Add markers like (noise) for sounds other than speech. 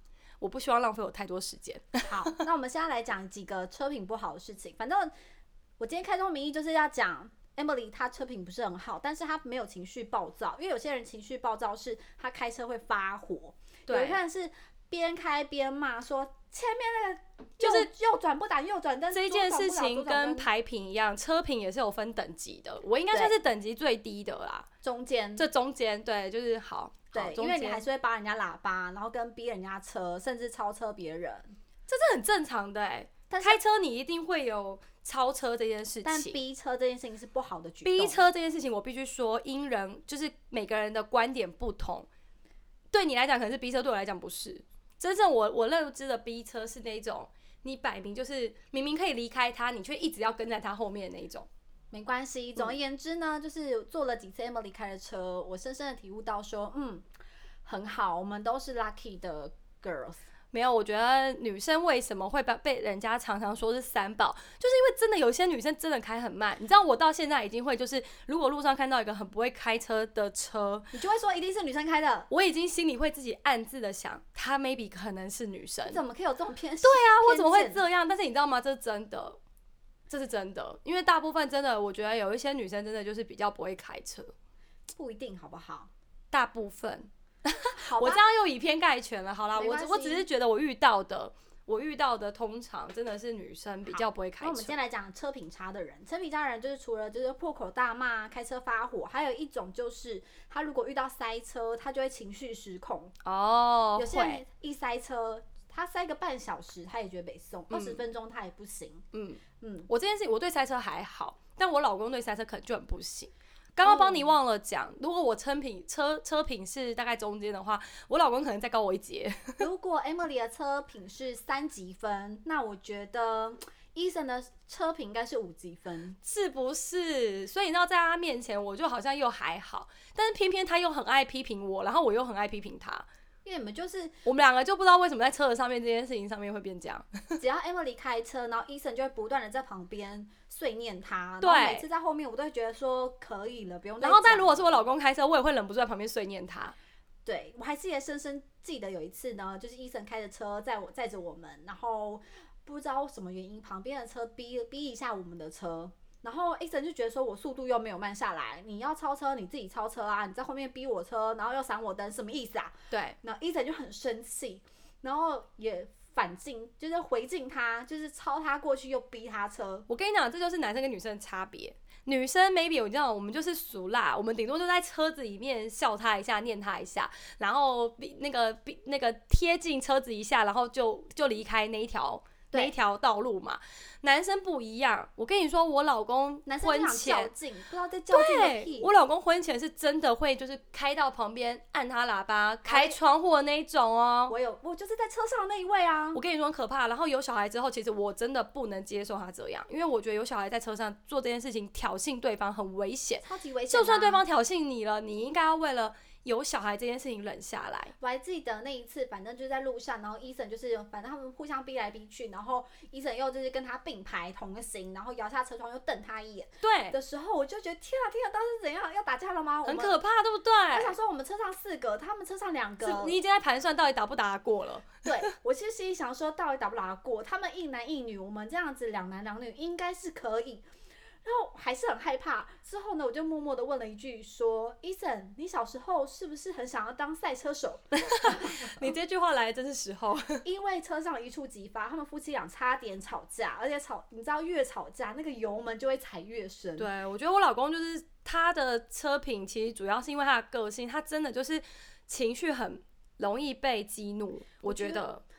我不希望浪费我太多时间。好，那我们现在来讲几个车品不好的事情。反正我今天开宗明义就是要讲 Emily 她车品不是很好，但是她没有情绪暴躁，因为有些人情绪暴躁是她开车会发火，有对些人是边开边骂说前面那个就是右右转不打右转灯，这一左件转事不打情左转跟灯牌品一样，车品也是有分等级的。我应该对算是等级最低的啦，中间这中间对，就是好，好对，中因为你还间是会扒人家喇叭，然后跟逼人家车，甚至超车别人。这是很正常的哎、但是开车你一定会有超车这件事但情，逼车这件事情是不好的举动。逼车这件事情，我必须说，因人就是每个人的观点不同。对你来讲可能是逼车，对我来讲不是。真正我我认知的逼车是那种，你摆明就是明明可以离开他，你却一直要跟在他后面的那一种。没关嗯系。总而言之呢，就是做了几次 Emily 开的车，我深深的体悟到说，嗯，很好，我们都是 lucky 的 girls。没有，我觉得女生为什么会被被人家常常说是三宝，就是因为真的有些女生真的开很慢。你知道，我到现在已经会就是，如果路上看到一个很不会开车的车，你就会说一定是女生开的，我已经心里会自己暗自的想，她 maybe 可能是女生。怎么可以有这种偏对对啊，我怎么会？这样？但是你知道吗？这是真的，这是真的，因为大部分真的，我觉得有一些女生真的就是比较不会开车，不一定好不好？大部分。好吧，我这样又以偏概全了，好啦，没我关系我只是觉得我遇到的，我遇到的通常真的是女生比较不会那开我们车先。来讲车品差的人，车品差的人就是除了就是破口大骂、开车发火，还有一种就是他如果遇到塞车，他就会情绪失控。哦，有些会，人一塞车，他塞个半小时，他也觉得北送，二十、分钟他也不行。嗯，嗯，我这件事情我对塞车还好，但我老公对塞车可能就很不行。刚刚哦帮你忘了讲，如果我车品车车品是大概中间的话，我老公可能再高我一截。 (laughs) 如果 Emily 的车品是三级分，那我觉得 Eason 的车品应该是五级分。是不是？所以你知道，在他面前，我就好像又还好，但是偏偏他又很爱批评我，然后我又很爱批评他，因为你们就是我们两个就不知道为什么在车子上面这件事情上面会变这样。只要 Emily 开车，然后 Eason 就会不断的在旁边碎念他，对然后每次在后面我都会觉得说可以了，不用再然讲。后，但如果是我老公开车，我也会忍不住在旁边碎念他。对我还记得深深记得有一次呢，就是 Eason 开着车载我载着我们，然后不知道什么原因，旁边的车逼逼一下我们的车。然后 Eason 就觉得说，我速度又没有慢下来，你要超车你自己超车啊，你在后面逼我车，然后又闪我灯，什么意思啊？对，然后 Eason 就很生气，然后也反进，就是回敬他，就是超他过去又逼他车。我跟你讲，这就是男生跟女生的差别。女生 maybe 我知道，我们就是俗辣，我们顶多就在车子里面笑他一下，念他一下，然后逼那个逼那个贴近车子一下，然后就就离开那一条对那一条道路嘛。男生不一样，我跟你说，我老公男生婚就想较前。劲，不知道在较劲个对屁，。我老公婚前是真的会，就是开到旁边按他喇叭、哦开窗户的那一种哦。我有，我就是在车上的那一位啊我。跟你说很可怕。然后有小孩之后，其实我真的不能接受他这样，因为我觉得有小孩在车上做这件事情挑衅对方很危险。超级危险、啊就算对，方挑衅你了，你应该要为了有小孩这件事情忍下来。我还记得那一次，反正就是在路上，然后医生就是，反正他们互相逼来逼去，然后医生又就是跟他并排同行，然后摇下车窗又瞪他一眼对，的时候，我就觉得天啊天啊，当时怎样要打架了吗？我很们可怕，对不我想对？说我们车上四个，他们车上两个是，你已经在盘算到底打不打得过了。对我其实心里想说，到底打不打得过？他们一男一女，我们这样子两男两女应该是可以。然后还是很害怕。之后呢，我就默默的问了一句说：“伊森，你小时候是不是很想要当赛车手？你这句话来的真是时候。因为车上一触即发，他们夫妻俩差点吵架，而且吵，你知道越吵架那个油门就会踩越深。 (laughs) 对，我觉得我老公就是他的车品，其实主要是因为他的个性，他真的就是情绪很容易被激怒。我觉觉得得，